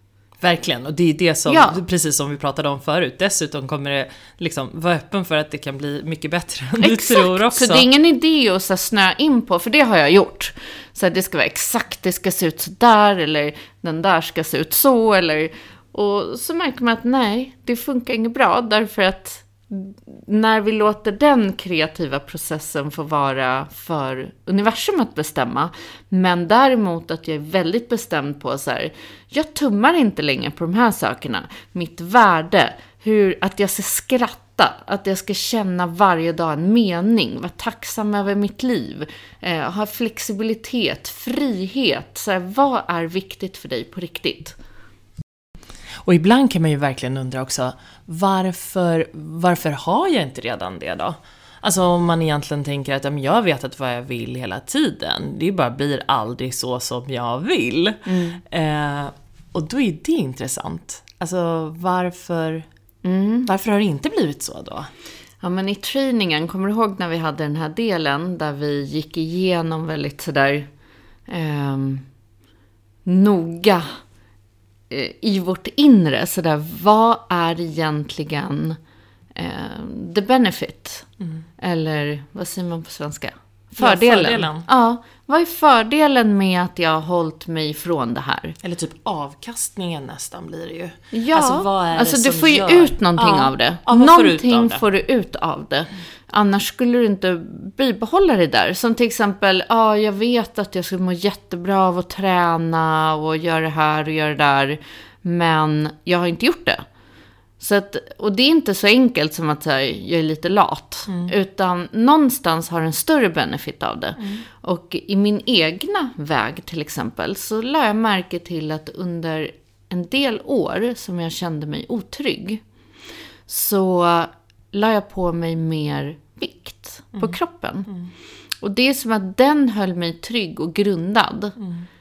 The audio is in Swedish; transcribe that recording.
Verkligen, och det är det som, ja. precis som vi pratade om förut, dessutom kommer det liksom vara öppen för att det kan bli mycket bättre än du tror också. så det är ingen idé att så snöa in på, för det har jag gjort. Så det ska vara exakt, det ska se ut så där, eller den där ska se ut så, eller och så märker man att nej, det funkar inget bra därför att när vi låter den kreativa processen få vara för universum att bestämma, men däremot att jag är väldigt bestämd på så här, jag tummar inte längre på de här sakerna. Mitt värde, hur, att jag ska skratta, att jag ska känna varje dag en mening, vara tacksam över mitt liv, eh, ha flexibilitet, frihet. Så här, vad är viktigt för dig på riktigt? Och ibland kan man ju verkligen undra också, varför, varför har jag inte redan det då? Alltså om man egentligen tänker att ja, jag vet att vad jag vill hela tiden, det bara blir aldrig så som jag vill. Mm. Eh, och då är det intressant. Alltså varför, mm. varför har det inte blivit så då? Ja men i träningen, kommer du ihåg när vi hade den här delen där vi gick igenom väldigt sådär eh, noga i vårt inre, sådär, vad är egentligen eh, the benefit? Mm. Eller vad säger man på svenska? Fördelen. Ja, fördelen. Ja, vad är fördelen med att jag har hållit mig ifrån det här? Eller typ avkastningen nästan blir det ju. Ja, alltså, vad är alltså du får ju gör? ut någonting ja. av det. Ja, någonting får du ut av det. Annars skulle du inte bibehålla det där. Som till exempel, ja, jag vet att jag skulle må jättebra av att träna och göra det här och göra det där. Men jag har inte gjort det. Så att, och det är inte så enkelt som att här, jag är lite lat. Mm. Utan någonstans har en större benefit av det. Mm. Och i min egna väg till exempel så lade jag märke till att under en del år som jag kände mig otrygg. Så la jag på mig mer vikt mm. på kroppen. Mm. Och det är som att den höll mig trygg och grundad. Mm.